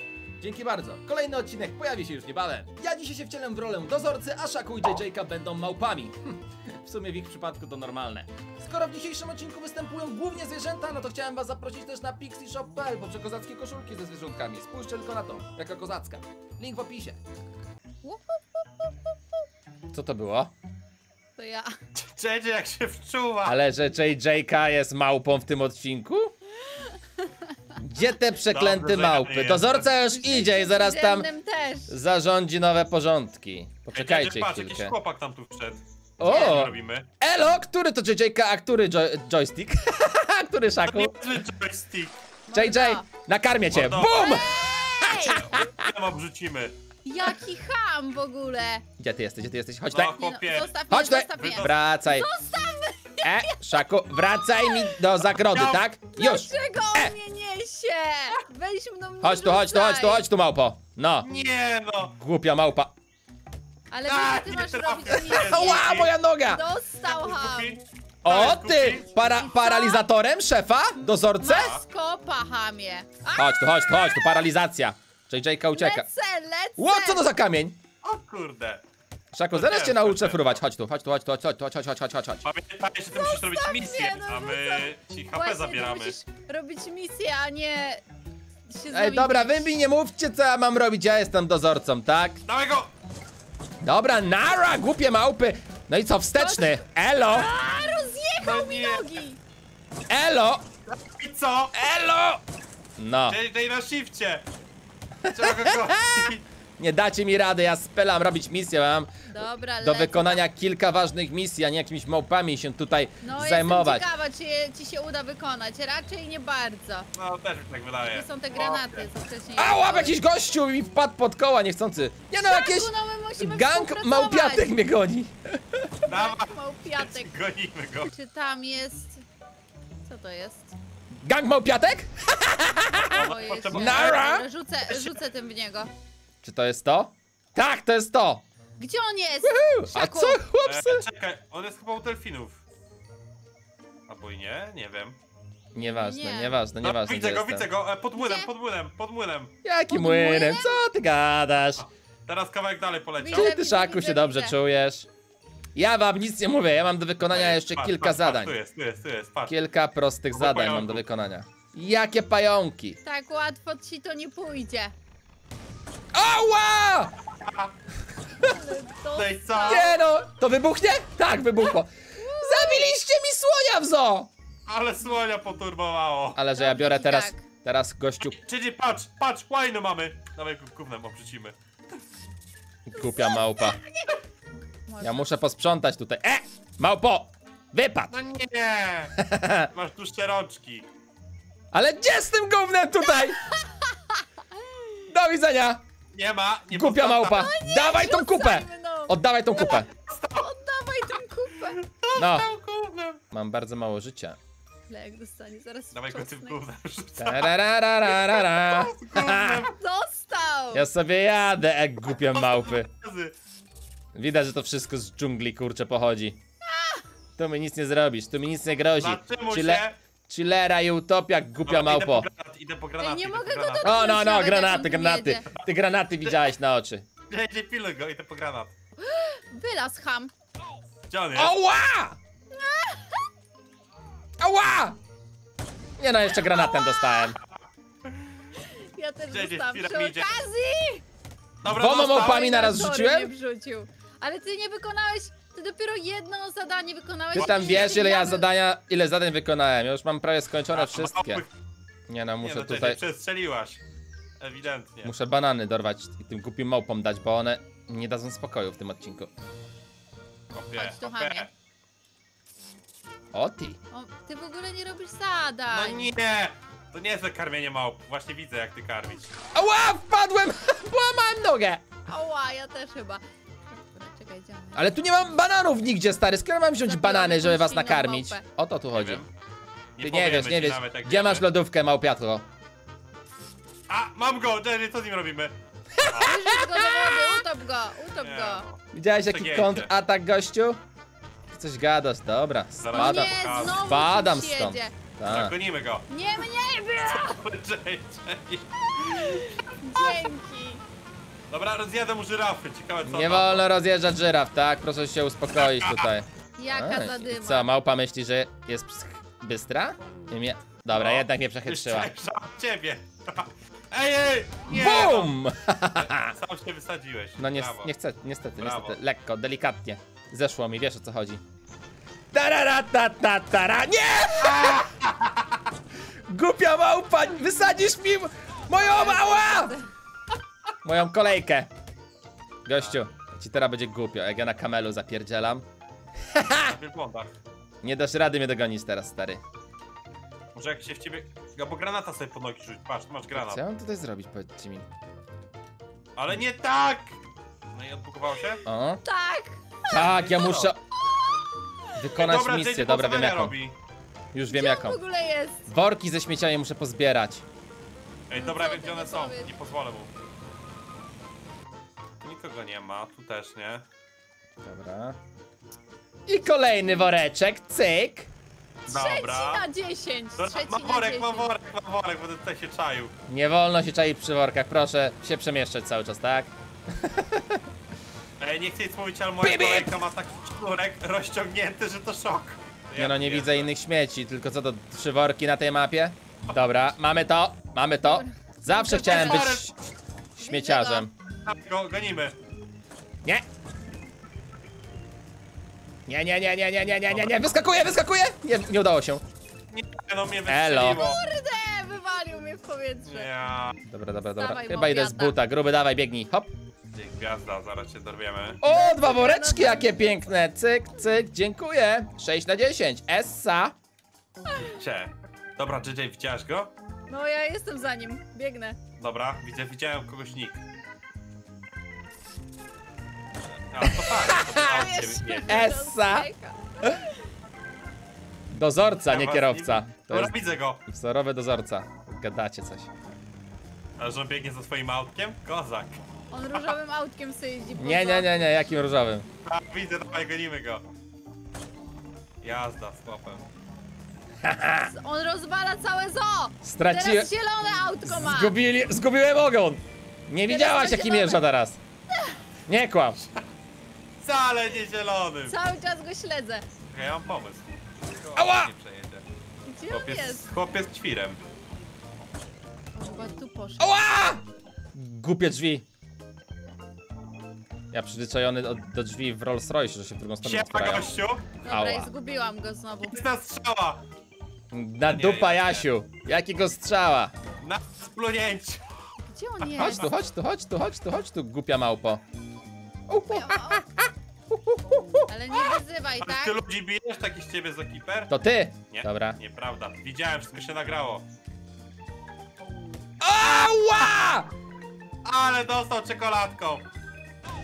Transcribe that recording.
Dzięki bardzo. Kolejny odcinek pojawi się już niebawem. Ja dzisiaj się wcielę w rolę dozorcy, a Szaku i JJ'ka będą małpami. Hm, w sumie w ich przypadku to normalne. Skoro w dzisiejszym odcinku występują głównie zwierzęta, no to chciałem was zaprosić też na pixieshop.pl po przekozackie koszulki ze zwierzątkami. Spójrzcie tylko na to, jaka kozacka. Link w opisie. Co to było? To ja. Cześć, jak się wczuwa! Ale że JJK jest małpą w tym odcinku? Gdzie te przeklęte ja małpy? Dozorca już idzie i zaraz tam zarządzi nowe porządki. Poczekajcie patrz, jakiś chwilkę. chłopak tam tu wszedł. O! Co robimy? Elo, który to JJK, a który jo joystick? A który szaku? Joystick. JJ, nakarmię cię. BUM! Tam obrzucimy. Jaki ham w ogóle! Gdzie ty jesteś, gdzie ty jesteś? Chodź No, tutaj. Nie no, zostaw mnie, Chodź tutaj. zostaw mnie. Wracaj. E, szaku, wracaj mi do zagrody, tak? Już. Dlaczego E. on mnie niesie? Weź mną nie Chodź tu, chodź tu, chodź tu, rzucaj. chodź tu, małpo. No, Nie no! głupia małpa. Ale A, wiesz, ty nie masz trafię. robić. Ała, moja noga! Dostał ham. O ty! Para, paralizatorem szefa? Dozorcę? Skopa hamie. A, Chodź tu, chodź tu, chodź tu, paralizacja. JJK ucieka. lecę, lecę. Ło, co to za kamień? O kurde. Szaku, zaraz cię nauczę fruwać. Chodź tu, chodź tu, chodź tu, chodź tu, chodź, chodź, chodź, chodź, chodź. Pamiętaj, że ty musisz robić misję, no a my ci HP zabieramy. robić misję, a nie się Ej, dobra, wy mi nie mówcie, co ja mam robić, ja jestem dozorcą, tak? Dawaj go! Dobra, nara, głupie małpy. No i co, wsteczny? Elo, A, rozjechał No mi nogi. elo, I co? elo. No, JJ na shifcie! Nie dacie mi rady, ja spelam robić misję, mam Dobra, do lecę. wykonania kilka ważnych misji, a nie jakimiś małpami się tutaj No zajmować. jestem ciekawa, czy je, ci się uda wykonać. Raczej nie bardzo. No też mi tak wydaje. To są te granaty, co wcześniej... Ała, jakiś gościu mi wpadł pod koła niechcący. Nie no, jakieś no my musimy gang współpracować. małpiatek mnie goni. Dawaj, Małpiatek. gonimy go. Czy tam jest... Co to jest? Gang małpiatek? Się. potrzeba- Nara! Rzucę, rzucę tym w niego. Czy to jest to? Tak, to jest to. Gdzie on jest? A Szaku. co, chłopcy? E, czekaj, on jest chyba u delfinów. Albo i nie, nie wiem. Nieważne, Nie. nieważne, No, nieważne. widzę gdzie go, jestem. widzę go, e, pod młynem, Gdzie? pod młynem, pod młynem. Jaki Pod młynem? młynem? Co ty gadasz? Teraz kawałek dalej poleciał. Widzę. Czy ty, Szaku, się widzę, dobrze widzę. czujesz? Ja wam nic nie mówię, ja mam do wykonania jeszcze Patrz, kilka patrz, zadań. Patrz, tu jest, tu jest, tu jest, patrz. Kilka prostych Kupa zadań mam pająków. do wykonania. Jakie pająki? Tak łatwo ci to nie pójdzie. Ała! No? Nie no! To wybuchnie? Tak, wybuchło. Zabiliście mi słonia w zoo! Ale słonia poturbowało. Ale że ja biorę teraz, tak. teraz gościu Czyli patrz, patrz, łajno mamy. Dawaj gównem obrzucimy. głupia małpa. Ja muszę posprzątać tutaj. E! Małpo! Wypad! No nie! Masz dłuższe rączki. Ale gdzie z tym gównem tutaj? Do widzenia! Nie ma, nie Głupia małpa! Dawaj tą kupę! Mną. Oddawaj tą kupę! Oddawaj tę kupę. No, mam bardzo mało życia. Lek dostanie, zaraz Dawaj go tym gównem. Dostał! Ja sobie jadę, jak głupie małpy. Widać, że to wszystko z dżungli, kurczę, pochodzi. Tu mi nic nie zrobisz, tu mi nic nie grozi. Się. chillera i utopia, głupia Dobra, małpo. Idę po granaty, idę po granaty. Ej, nie idę mogę po go granaty. dotknąć. O, no, no, nawet, jak granaty, on granaty. jedzie. Ty granaty widziałeś na oczy. Jedzie, piluj go, idę po granat. Wylaz ham. Gdzie on jest? Ała! Ała! Nie no, jeszcze granatem dostałem. Ja też Gdzie jedziesz, dostałam przy piramidzie? okazji! Dobra, Dwoma dostał. małpami naraz Sorry, rzuciłem? mnie wrzucił. Ale ty nie wykonałeś, ty dopiero jedno zadanie wykonałeś. Ty tam wiesz, ile ja zadania, ile zadań wykonałem. Ja już mam prawie skończone A, wszystkie. Nie no, Nie muszę no, tutaj... przestrzeliłaś. Ewidentnie. Muszę banany dorwać i tym głupim małpom dać, bo one nie dadzą spokoju w tym odcinku. Kopie, Chodź tu, kopie. O ty. O, ty w ogóle nie robisz zadań. No nie! To nie jest karmienie małp. Właśnie widzę, jak ty karmisz. Ała, wpadłem! Połamałem nogę! Oła, ja też chyba. Ale tu nie mam bananów nigdzie, stary. Skoro mam wziąć banany, żeby was nakarmić? O to tu chodzi. Ty nie wiesz, nie wiesz. Gdzie masz lodówkę, małpiatko? A, mam go! Jerry, co z nim robimy? Wyrzuć go do wody, utop go, utop go. Widziałeś jaki kontratak, gościu? Coś gadasz, dobra. Spadam. nie, pokażę. znowu Spadam stąd. Tak. Gonimy go. Nie mnie, Jerry. dzięki. Dobra, rozjadę mu żyrafy. Ciekawe co Nie tam. wolno rozjeżdżać żyraf, tak? Proszę się uspokoić tutaj. Jaka I zadyma. co, małpa myśli, że jest psych- bystra? Nie Dobra, No. jednak mnie przechytrzyła. Jeszcze ciebie. Ej, ej! Nie! BUM! No, sam się wysadziłeś. No nie, Brawo. nie chcę, niestety, Brawo. niestety, lekko, delikatnie. Zeszło mi, wiesz o co chodzi. Tarara, ta, ta, tara, nie! Głupia małpa, wysadzisz mi moją mała! Moją kolejkę. Gościu, ci teraz będzie głupio, jak ja na kamelu zapierdzielam. Na wielbłądach. Nie dasz rady mnie dogonić teraz, stary. Może jak się w ciebie... Albo granata sobie pod nogi rzuć. Patrz, masz granat. Co ja mam tutaj zrobić, powiedzcie mi. Ale nie tak! No i odbukowało się? O, Tak. tak, ja No muszę wykonać Dobra, misję, dobra, wiem jaką. robi. Już wiem Gdzie jaką. w ogóle jest? Worki ze śmieciami muszę pozbierać. Ej, No dobra, co wiem gdzie one są. Nie pozwolę mu. Nikogo nie ma, tu też nie. Dobra. I kolejny woreczek, cyk. Dobra. Trzeci na 10. Dobra, Trzeci na worek, 10. mam worek, mam worek, będę tutaj się czaił. Nie wolno się czaić przy workach, proszę się przemieszczać cały czas, tak? Ej, nie chcę nic mówić, ale moja Bip, bip. kolejka ma taki sznurek rozciągnięty, że to szok. Nie no, nie pierdolę. widzę innych śmieci, tylko co to, trzy worki na tej mapie? Dobra, mamy to, mamy to. Zawsze chciałem być śmieciarzem. Go, gonimy. Nie! Nie, nie, nie, nie, nie, nie, nie, nie, nie, wyskakuje, wyskakuje! Nie, nie udało się. Nie, no mnie Elo. Kurde, wywalił mnie w powietrze. Nie. Dobra, dobra, dobra. Dawaj, Chyba idę z buta, gruby, dawaj, biegnij, hop. Gdzie Gwiazda, zaraz się dorwiemy. O, dwa woreczki jakie piękne, cyk, cyk, dziękuję. 6 na 10, Essa. Cie. Dobra, JJ, widziałaś go? No ja jestem za nim, biegnę. Dobra, widzę, widziałem kogoś nick. To jedzie. Essa. Dozorca, nie kierowca. To Dobra, jest widzę go. wzorowy dozorca. Gadacie coś. A że on biegnie za swoim autkiem? Kozak. On różowym autkiem sobie jeździ. po Nie, nie, nie, nie, jakim różowym? A, widzę, dawaj, gonimy go. Jazda z chłopem. On rozwala całe zoo. Straciłem... Teraz zielone autko ma. Zgubili... Zgubiłem ogon! Nie widziałaś jaki jeżdża teraz. Nie kłam. Wcale nie zielonym. Cały czas go śledzę. Ja mam pomysł. Ała! Nie przejedzie. Gdzie on Chłopiec, jest? chłopiec ćwirem. Chyba tu poszedł. Ała! Głupie drzwi. Ja przyzwyczajony do, do drzwi w Rolls Royce, że się w drugą stronę Siema, otwierają. gościu. Dobra, Ała. i zgubiłam go znowu. Jest na strzała. Na Nie, dupa nie. Jasiu. Jakiego strzała. Na splunięcie. Gdzie on Chodź jest? tu, chodź tu, chodź tu, chodź tu, chodź tu, głupia małpo. Ale nie wyzywaj, Ale tak? ty ludzi bijesz, taki z ciebie Zokiper? To ty! Nie. Dobra. Nieprawda. Widziałem, wszystko się nagrało. Ała! Ale dostał czekoladką.